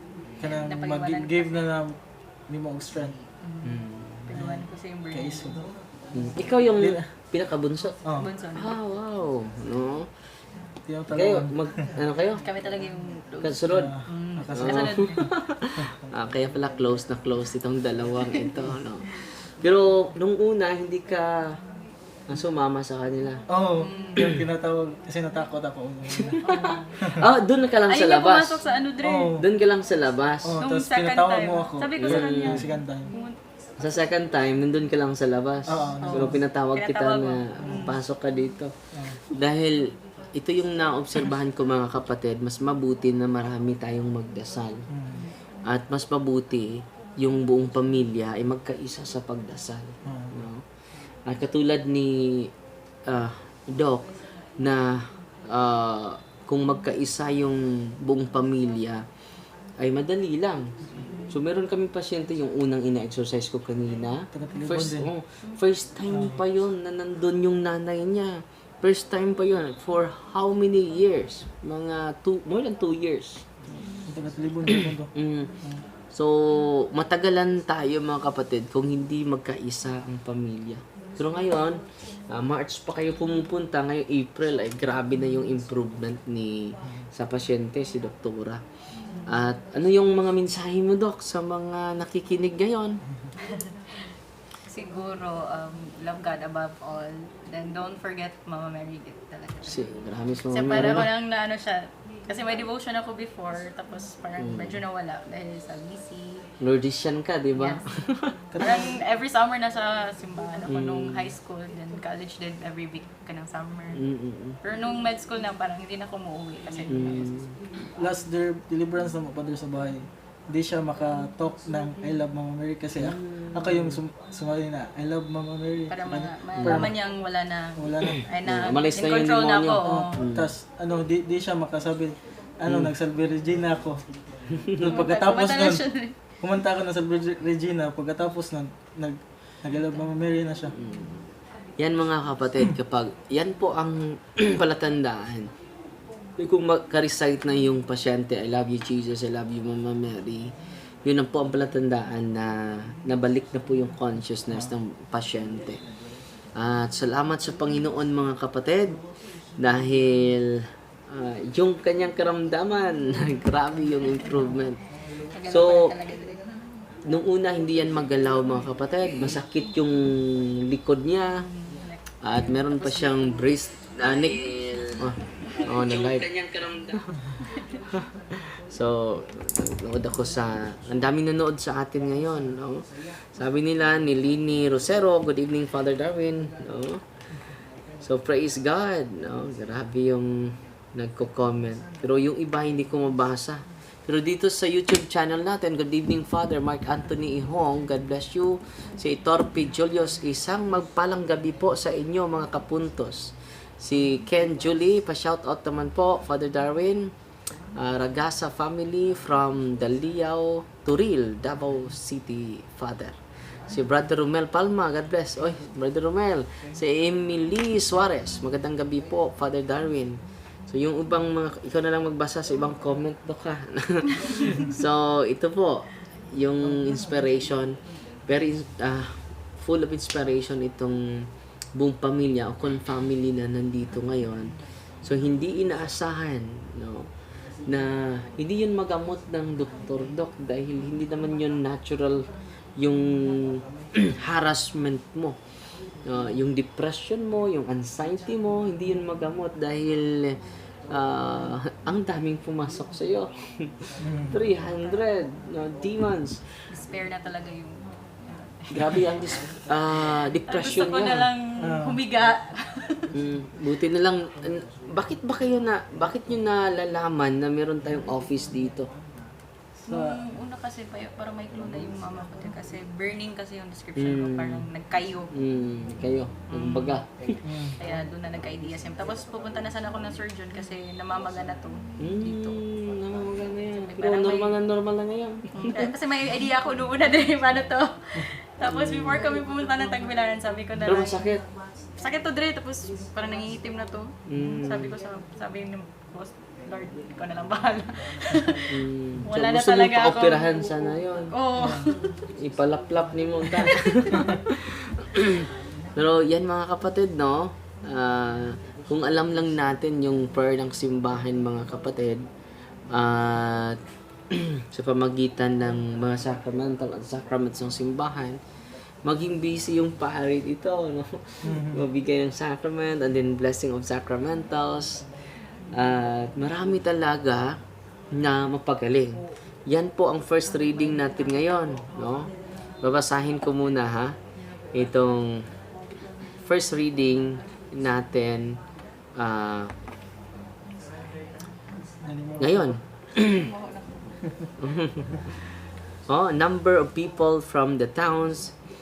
kanang mag-give na na ni mo strength Mm. Pinuhan ko sa yung kay burning. iso. Mm. Ikaw yung pinakabunso. Oh, Bunso. Ah, wow. No? tiyaw Kayo, talaga. mag, ano kayo? Kami talaga yung close. Kasunod. Mm, Nakasunod. kasunod. Ah, kaya pala close na close itong dalawang ito, no? Pero nung una, hindi ka sumama sa kanila. Oo, oh, yung tinatawag, kasi natakot ako. Ah, doon ka lang sa Ayun yung labas. pumasok sa ano, Dre. Oo. Doon ka lang sa labas. Oh, Nung tapos second pinatawag time. mo ako. Sabi ko sa kanya. Yung second time. Sa second time, nandun ka lang sa labas. Oo, Pero pinatawag kita Pinatawag na pasok ka dito. Dahil ito yung naobserbahan ko mga kapatid, mas mabuti na marami tayong magdasal. Hmm. At mas mabuti yung buong pamilya ay magkaisa sa pagdasal. Hmm. No? At katulad ni ah, Doc na ah, kung magkaisa yung buong pamilya ay madali lang. So, meron kaming pasyente yung unang ina-exercise ko kanina. First, oh, first time pa yun na nandun yung nanay niya. First time pa yun. For how many years? Mga two, more than two years. Mm. So, matagalan tayo mga kapatid kung hindi magkaisa ang pamilya. Pero ngayon, ah, March pa kayo pumupunta, ngayon April, ay grabe na yung improvement ni sa pasyente, si Doktora. At ano yung mga mensahe mo, Dok, sa mga nakikinig ngayon? Siguro, um, love God above all. Then don't forget Mama Mary talaga. Kasi marami sa Kasi mga para ko lang na ano siya, kasi may devotion ako before, tapos parang Mm. medyo nawala dahil sa busy. Lordician ka, di ba? Yes. parang every summer nasa simbahan ako Mm. nung high school, then college din every week ka ng summer. Mm, mm, mm. Pero nung med school na parang hindi na ako umuwi kasi Mm. Last their deliverance ng father sa bahay, hindi siya maka-talk ng I love Mama Mary kasi ako, ako yung sum sumali na I love Mama Mary. para ma- Para- malaman niyang wala na, Wala na. ay na, Umalis na in yung control na demonyo. ako. Oh, oo. Tapos, ano, di, di siya makasabi, ano, Mm. nagsalve Regina ako. Nung pagkatapos Kumanta na nun, siya. kumanta ako ng salve Regina, pagkatapos nun, nag, nag-love Mama Mary na siya. Yan mga kapatid, kapag yan po ang palatandaan. Kung makarecite na yung pasyente, I love you Jesus, I love you Mama Mary, yun ang po ang palatandaan na nabalik na po yung consciousness ng pasyente. At salamat sa Panginoon mga kapatid dahil ah, yung kanyang karamdaman, grabe yung improvement. So. Nung una, hindi yan magalaw mga kapatid. Masakit yung likod niya. At meron pa siyang brace, uh, neck. Oh, oh na live. so, nanood ako sa, ang daming nanood sa atin ngayon. No? Sabi nila ni Lini Rosero, good evening Father Darwin. No? So, praise God. No? Grabe yung nagko-comment. Pero yung iba hindi ko mabasa. Pero dito sa YouTube channel natin, good evening Father Mark Anthony Ihong, God bless you. Si Torpe Julius, isang magpalang gabi po sa inyo mga kapuntos. Si Ken Julie, pa-shoutout naman po, Father Darwin. Ah, Ragasa family from Daliao, Turil, Davao City, Father. Si Brother Romel Palma, God bless. Oy, Brother Romel. Si Emily Suarez, magandang gabi po, Father Darwin. So, yung ibang mga, ikaw na lang magbasa sa ibang comment do ka. so, ito po, yung inspiration, very, ah, full of inspiration itong buong pamilya o con family na nandito ngayon. So, hindi inaasahan, no, na hindi yun magamot ng doktor, dok, dahil hindi naman yun natural yung harassment mo. Uh, yung depression mo, yung anxiety mo, hindi yun magamot dahil ah, ang daming pumasok sa iyo. 300 no, demons. Despair na talaga yung... Grabe ang dis- ah, Gusto depression ko na niya. lang humiga. Mm, buti na lang, an- bakit ba kayo na, bakit nyo nalalaman na meron tayong office dito? Nung una kasi, pa- parang may clue na yung mama ko din kasi burning kasi yung description ko, Mm. parang nagkayo. Mm, kayo, kumbaga. Kaya doon na nagka-IDSM. Tapos pupunta na sana ako ng surgeon kasi namamaga na to Mm, dito. namamaga na yan. Pero normal na normal lang ngayon. kasi may idea ako noong una din paano to. Tapos before kami pumunta ng Tagbilaran, sabi ko na Pero lang, masakit. sakit to Dre, tapos parang nangingitim na to. Mm. Sabi ko sa, sabi ng boss, Lord, ikaw na lang bahala. Mm. Wala so, na gusto talaga ako. paoperahan sana yon. Oo. Ipalaplap ni mo ta. Pero yan mga kapatid, no? Ah, kung alam lang natin yung prayer ng simbahan mga kapatid, at sa pamagitan ng mga sacramental at sacraments ng simbahan, maging busy yung pare dito, no? Mabigay ng sacrament and then blessing of sacramentals. At marami talaga na mapagaling. Yan po ang first reading natin ngayon, no? Babasahin ko muna ha. Itong first reading natin ah, ngayon. oh, number of people from the towns